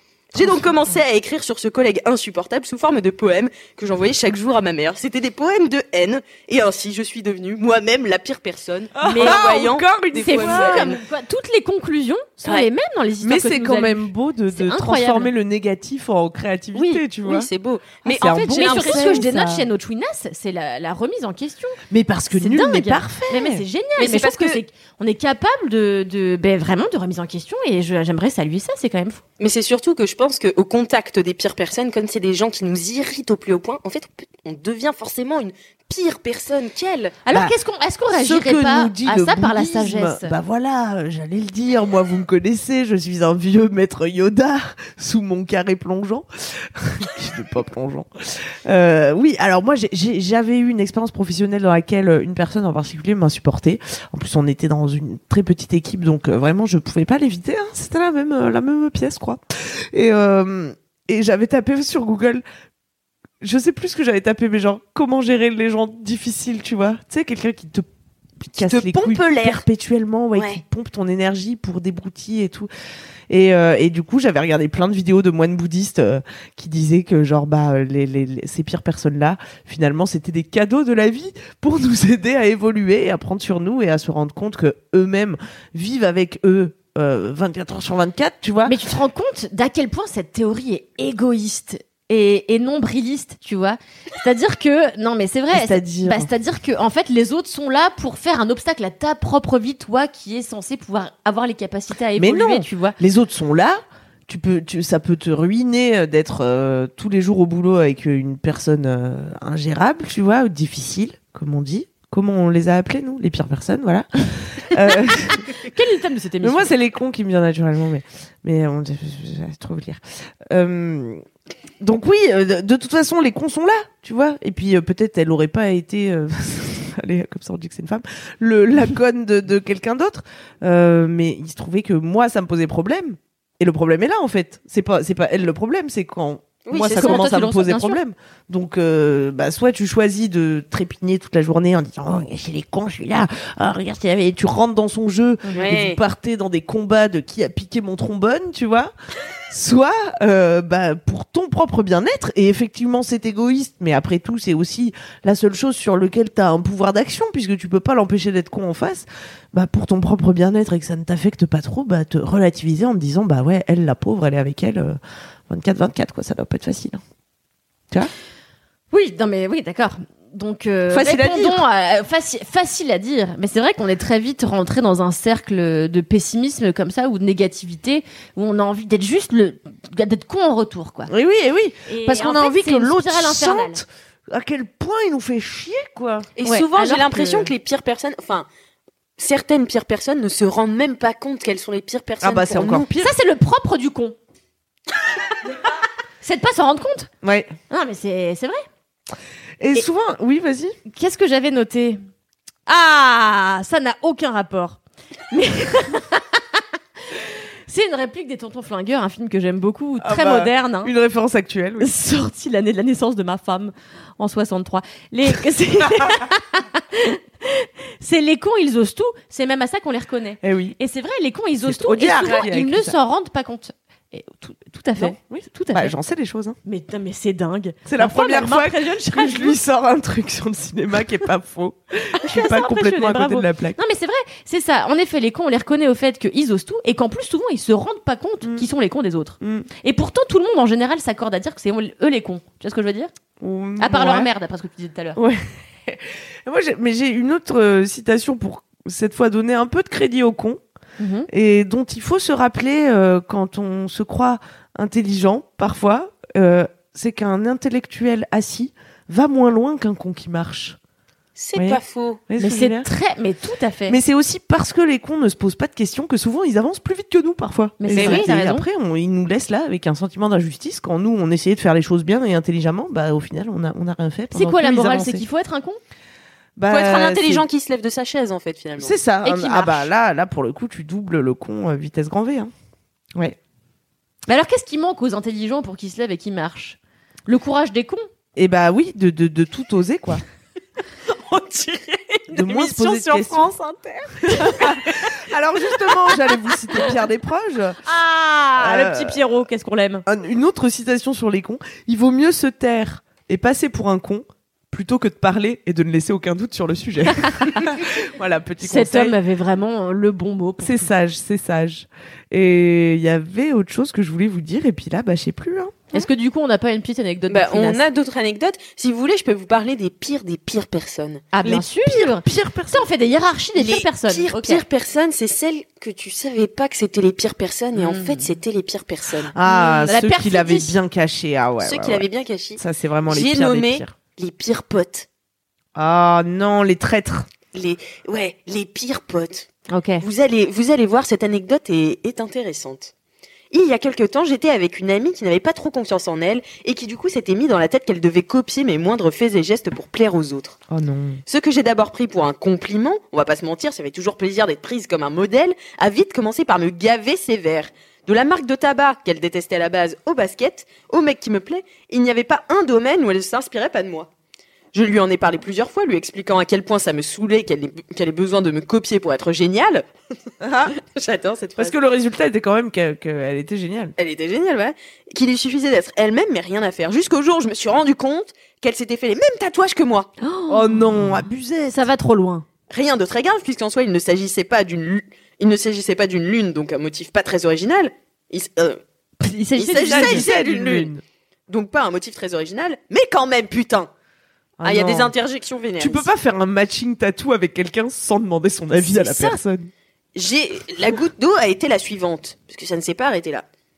J'ai donc commencé à écrire sur ce collègue insupportable sous forme de poèmes que j'envoyais chaque jour à ma mère. C'était des poèmes de haine et ainsi je suis devenue moi-même la pire personne. Mais en voyant Ah, encore une des C'est fou poèmes de haine. comme quoi, toutes les conclusions sont Ouais. les mêmes dans les histoires. mais que c'est tu nous quand as même beau de, C'est de incroyable. transformer le négatif en créativité tu vois Oui, c'est beau. mais Mais c'est en un fait, bon j'ai lues. Mais conseil, surtout, ce que je dénote ça. chez notre chouinas, c'est la, la remise en question. mais parce que C'est nul n'est dingue. parfait Mais, mais c'est génial. Mais Mais, c'est je parce pense que, que- c'est on est capable de, de ben, vraiment de remise en question et je- j'aimerais saluer ça. C'est quand même fou. Mais c'est surtout que je pense qu'au contact des pires personnes, comme c'est des gens qui nous irritent au plus haut point, en fait, on peut- on devient forcément une pire personne qu'elle. Alors Bah, qu'est-ce qu'on est-ce qu'on Ce réagirait que pas nous dit à le ça par la bouddhisme, sagesse Bah voilà, euh, j'allais le dire. Moi, vous me connaissez, je suis un vieux maître Yoda sous mon carré plongeant. je n'ai pas plongeant. Euh, oui, alors moi, j'ai- j'ai- j'avais eu une expérience professionnelle dans laquelle euh, une personne en particulier m'insupportait. En plus, on était dans une très petite équipe, donc euh, vraiment, je pouvais pas l'éviter. hein. C'était la même, euh, la même pièce, quoi. Et, euh, et j'avais tapé sur Google je sais plus ce que j'avais tapé, mais genre, comment gérer les gens difficiles, tu vois Tu sais, quelqu'un qui te casse te les couilles pompe l'air. perpétuellement, ouais, Ouais. qui pompe ton énergie pour des broutilles et tout. Et, euh, et du coup, j'avais regardé plein de vidéos de moines bouddhistes euh, qui disaient que, genre, bah, euh, les, les- les- ces pires personnes-là, finalement, c'était des cadeaux de la vie pour nous aider à évoluer, à prendre sur nous et à se rendre compte que eux-mêmes vivent avec eux euh, 24 heures sur 24, tu vois Mais tu te rends compte d'à quel point cette théorie est égoïste et, et nombriliste, tu vois C'est-à-dire que non, mais c'est vrai. c'est- C'est-à-dire bah, C'est-à-dire que en fait, les autres sont là pour faire un obstacle à ta propre vie, toi qui es censé pouvoir avoir les capacités à Mais évoluer, non. tu vois Les autres sont là. Tu peux, tu, ça peut te ruiner euh, d'être euh, tous les jours au boulot avec euh, une personne euh, ingérable, tu vois, ou difficile, comme on dit. Comment on les a appelés, nous Les pires personnes, voilà. Euh, Quel est le thème de cette mais émission moi, c'est les cons qui me viennent naturellement, mais, mais euh, on, je, je- je trouve lire. Euh, donc oui, euh, de, de toute façon, les cons sont là, tu vois. Et puis euh, peut-être elle aurait pas été, euh, allez, comme ça on dit que c'est une femme, le, la conne de, de quelqu'un d'autre. Euh, mais il se trouvait que moi, ça me posait problème. Et le problème est là en fait. C'est pas, c'est pas elle le problème, c'est quand Oui, moi c'est ça ça, commence toi, à tu me le poser ressens, bien problème. Donc euh, bah soit tu choisis de trépigner toute la journée en disant oh, c'est les cons, je suis là. Ah, regarde, c'est- et tu rentres dans son jeu et vous Ouais. partez dans des combats de qui a piqué mon trombone, tu vois. Soit euh, bah, pour ton propre bien-être, et effectivement c'est égoïste, mais après tout c'est aussi la seule chose sur laquelle tu as un pouvoir d'action, puisque tu peux pas l'empêcher d'être con en face, bah, pour ton propre bien-être et que ça ne t'affecte pas trop, bah, te relativiser en te disant, bah ouais, elle la pauvre, elle est avec elle euh, 24-24, quoi, ça doit pas être facile. hein. Oui, non mais oui, d'accord. Donc euh, Facile à répondons à- à- faci- facile à dire, mais c'est vrai qu'on est très vite rentré dans un cercle de pessimisme comme ça ou de négativité où on a envie d'être juste le d'être con en retour quoi. Et oui, et oui, Et parce en qu'on a fait, envie c'est que une l'autre spirale infernale. sente à quel point il nous fait chier, quoi. Et Ouais, souvent, alors j'ai l'impression que- que... les pires personnes, enfin, certaines pires personnes ne se rendent même pas compte qu'elles sont les pires personnes. Ah bah, c'est pour encore nous. pire. Ça c'est le propre du con. c'est de pas s'en rendre compte. Ouais. Non mais c'est c'est vrai. Et, souvent, oui, vas-y. Qu'est-ce que j'avais noté Ah, ça n'a aucun rapport. Mais C'est une réplique des Tontons Flingueurs, un film que j'aime beaucoup, Ah très bah, moderne. hein. Une référence actuelle, oui. sorti l'année de la naissance de ma femme en 63. Les... c'est- c'est les cons, ils osent tout. C'est même à ça qu'on les reconnaît. Eh oui. Et c'est vrai, les cons, ils osent C'est tout. Et Audiard souvent, qui a ils écrit ne ça. s'en rendent pas compte. Et tout, tout à fait. Non, oui. Tout à Bah, fait. j'en sais des choses. Hein. Mais, putain, mais c'est dingue. C'est la femme, première elle fois m'impressionne Que chaque je jour. lui sors un truc sur le cinéma qui est pas faux. Je suis pas complètement à côté bravo. de la plaque. Non, mais c'est vrai, c'est ça. En effet, les cons, on les reconnaît au fait qu'ils osent tout et qu'en plus, souvent, ils se rendent pas compte Mm. qui sont les cons des autres. Mm. Et pourtant, tout le monde, en général, s'accorde à dire que c'est eux les cons. Tu vois ce que je veux dire Mmh, À part ouais. leur merde, après ce que tu disais tout à l'heure. Moi, j'ai- mais j'ai une autre euh, citation pour cette fois donner un peu de crédit au con Mhm. et dont il faut se rappeler euh, quand on se croit intelligent parfois. euh, c'est qu'un intellectuel assis va moins loin qu'un con qui marche. C'est Oui. pas faux. Vous voyez ce que je Mais veux c'est dire très, mais tout à fait. Mais c'est aussi parce que les cons ne se posent pas de questions que souvent ils avancent plus vite que nous parfois. Mais Et c'est vrai, et t'as raison. après on- ils nous laissent là avec un sentiment d'injustice quand nous on essayait de faire les choses bien et intelligemment, bah au final on a on a rien fait. c'est pendant quoi que la eux, ils morale avançaient. C'est qu'il faut être un con Bah, Faut être un intelligent c'est- qui se lève de sa chaise, en fait, finalement. C'est ça. Et hein. qui ah marche. bah là là pour le coup tu doubles le con euh, vitesse grand V. Hein. Mais alors, qu'est-ce qui manque aux intelligents pour qu'ils se lèvent et qu'ils marchent Le courage des cons Et bah oui de de, de tout oser quoi. Oh, On dirait une De moins se émission poser de sur questions. France Inter. Alors justement j'allais vous citer Pierre Desproges. Ah Euh, Le petit Pierrot, qu'est-ce qu'on l'aime Un- une autre citation sur les cons. Il vaut mieux se taire et passer pour un con plutôt que de parler et de ne laisser aucun doute sur le sujet. voilà, petit Cet conseil. homme avait vraiment euh, le bon mot. pour- C'est sage, c'est sage. Et il y avait autre chose que je voulais vous dire et puis là, bah, je sais plus. Hein. Est-ce que du coup, on n'a pas une petite anecdote Bah, de on Finas a d'autres anecdotes. Si vous voulez, je peux vous parler des pires des pires personnes. Ah, bien les sûr Pire Ça, personne. on fait des hiérarchies des pires personnes. pires, Ok. pires personnes, c'est celles que tu savais pas que c'était les pires personnes et en Mm. fait c'était les pires personnes. Ah, La ceux qui perfidie. l'avaient bien caché. Ah ouais. Ceux ouais, qui ouais. l'avaient bien caché, Ça, c'est vraiment les J'ai pires des nommé- pires. les pires potes. Ah non, les traîtres. Les ouais, les pires potes. Ok. Vous allez, vous allez voir, cette anecdote est, est intéressante. Il y a quelque temps, j'étais avec une amie qui n'avait pas trop confiance en elle et qui du coup s'était mis dans la tête qu'elle devait copier mes moindres faits et gestes pour plaire aux autres. Oh non. Ce que j'ai d'abord pris pour un compliment, on va pas se mentir, ça fait toujours plaisir d'être prise comme un modèle, a vite commencé par me gaver sévère. de la marque de tabac qu'elle détestait à la base au basket, au mec qui me plaît, il n'y avait pas un domaine où elle ne s'inspirait pas de moi. Je lui en ai parlé plusieurs fois, lui expliquant à quel point ça me saoulait qu'elle ait, qu'elle ait besoin de me copier pour être géniale. J'adore cette phrase. Parce que le résultat était quand même qu'elle qu'elle était géniale. Elle était géniale, ouais. Qu'il lui suffisait d'être elle-même, mais rien à faire. Jusqu'au jour où je me suis rendu compte qu'elle s'était fait les mêmes tatouages que moi. Oh non, abusé. Ça va trop loin. Rien de très grave, puisqu'en soi, il ne s'agissait pas d'une, lu- il ne s'agissait pas d'une lune, donc un motif pas très original. Il s- euh, Il s'agissait s'agissait d'une- déjà- s'agissait d'une lune. donc pas un motif très original, mais quand même, putain. Ah, il y a non. des interjections vénères. Tu peux pas faire un matching tatou avec quelqu'un sans demander son avis C'est à la ça. personne. J'ai la goutte d'eau a été la suivante, parce que ça ne s'est pas arrêté là.